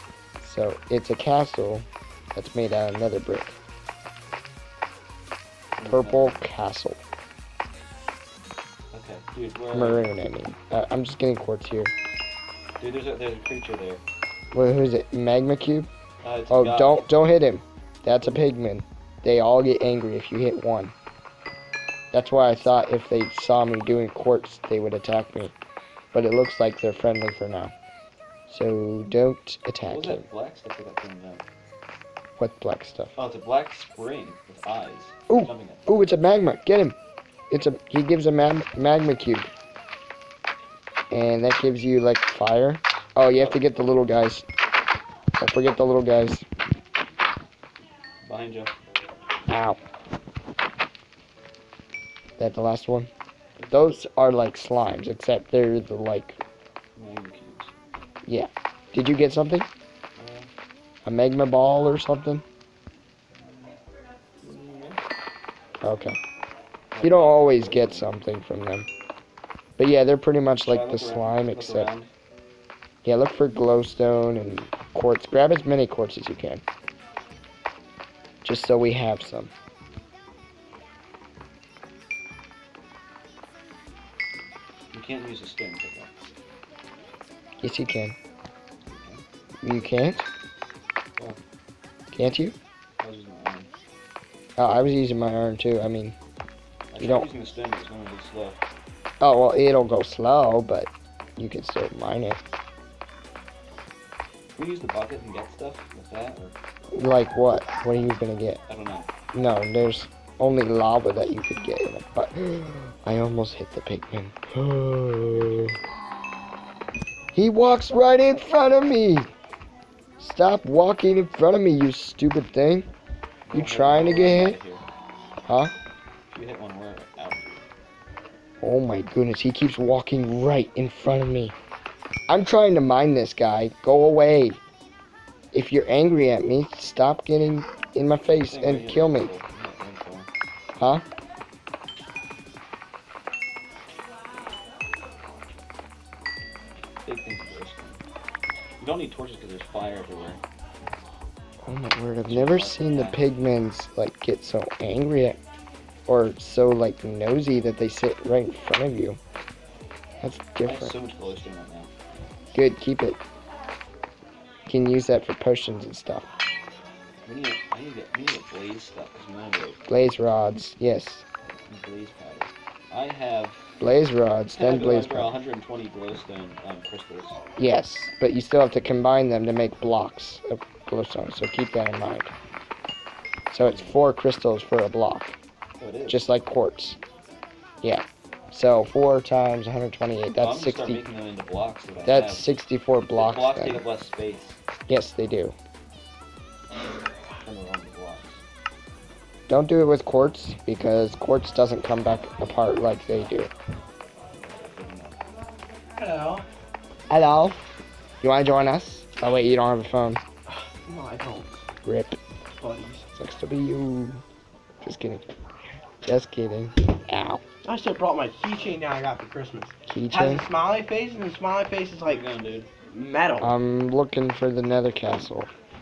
So, it's a castle that's made out of nether brick. Purple Castle. Okay, dude. Where? Maroon, I mean. Uh, I'm just getting quartz here. Dude, there's a there's a creature there. Well, who is it? Magma Cube? Uh, Oh, don't don't hit him. That's a pigman. They all get angry if you hit one. That's why I thought if they saw me doing quartz, they would attack me. But it looks like they're friendly for now. So don't What attack him. that black stuff that thrown? Uh, what black stuff? Oh, it's a black spring with eyes. Ooh. Ooh, it's a magma. Get him. It's a he gives a mag- magma cube. And that gives you like fire. Oh, you have to get the little guys. Don't forget the little guys. Behind you. Ow. That the last one? Those are like slimes, except they're the like. Yeah. Did you get something? A magma ball or something? Okay. You don't always get something from them. But yeah, they're pretty much like the slime, except. Yeah, look for glowstone and quartz. Grab as many quartz as you can. Just so we have some. You can't use a stem pickup. Yes, you can. You can't? Yeah. Can't you? I was using my arm. Oh, I was using my arm too. I mean, I You don't- using the stem, it's going really slow. oh well, it'll go slow, but you can still mine it. Can we use the bucket and get stuff with that, or Like what? What are you gonna get? I don't know. No, there's only lava that you could get in it. But I almost hit the pigman. he walks right in front of me. Stop walking in front of me, you stupid thing. You trying to get hit? Huh? If you hit one, we're out. Oh my goodness, he keeps walking right in front of me. I'm trying to mine this guy. Go away. If you're angry at me, stop getting in my face and kill me. for- hit one for. Huh? Big thing. You don't need torches because there's fire everywhere. Oh my word, I've never seen the pigmans like get so angry at or so like nosy that they sit right in front of you. That's different. so much glowstone right now. Good, keep it. You can use that for potions and stuff. We need, I need need blaze stuff because we want to Blaze rods, yes. blaze powder. I have Blaze rods, then blaze rods. 120 glowstone um, crystals. Yes, but you still have to combine them to make blocks of glowstone, so keep that in mind. So it's four crystals for a block, Oh, it is. just like quartz. Yeah. So four times 128, Oh, I'm that's gonna start 60. making them into blocks that That's have. 64 The blocks blocks take up less space Yes, they do. than the ones with blocks. Don't do it with quartz because quartz doesn't come back apart like they do. Hello. Hello. You want to join us? Oh wait, you don't have a phone. No, I don't. Rip. Buddies. Sucks to be you. Just kidding. Just kidding. Ow. I still brought my keychain down I got for Christmas. Keychain? Has a smiley face, and the smiley face is like Like going, dude. metal. I'm looking for the nether castle.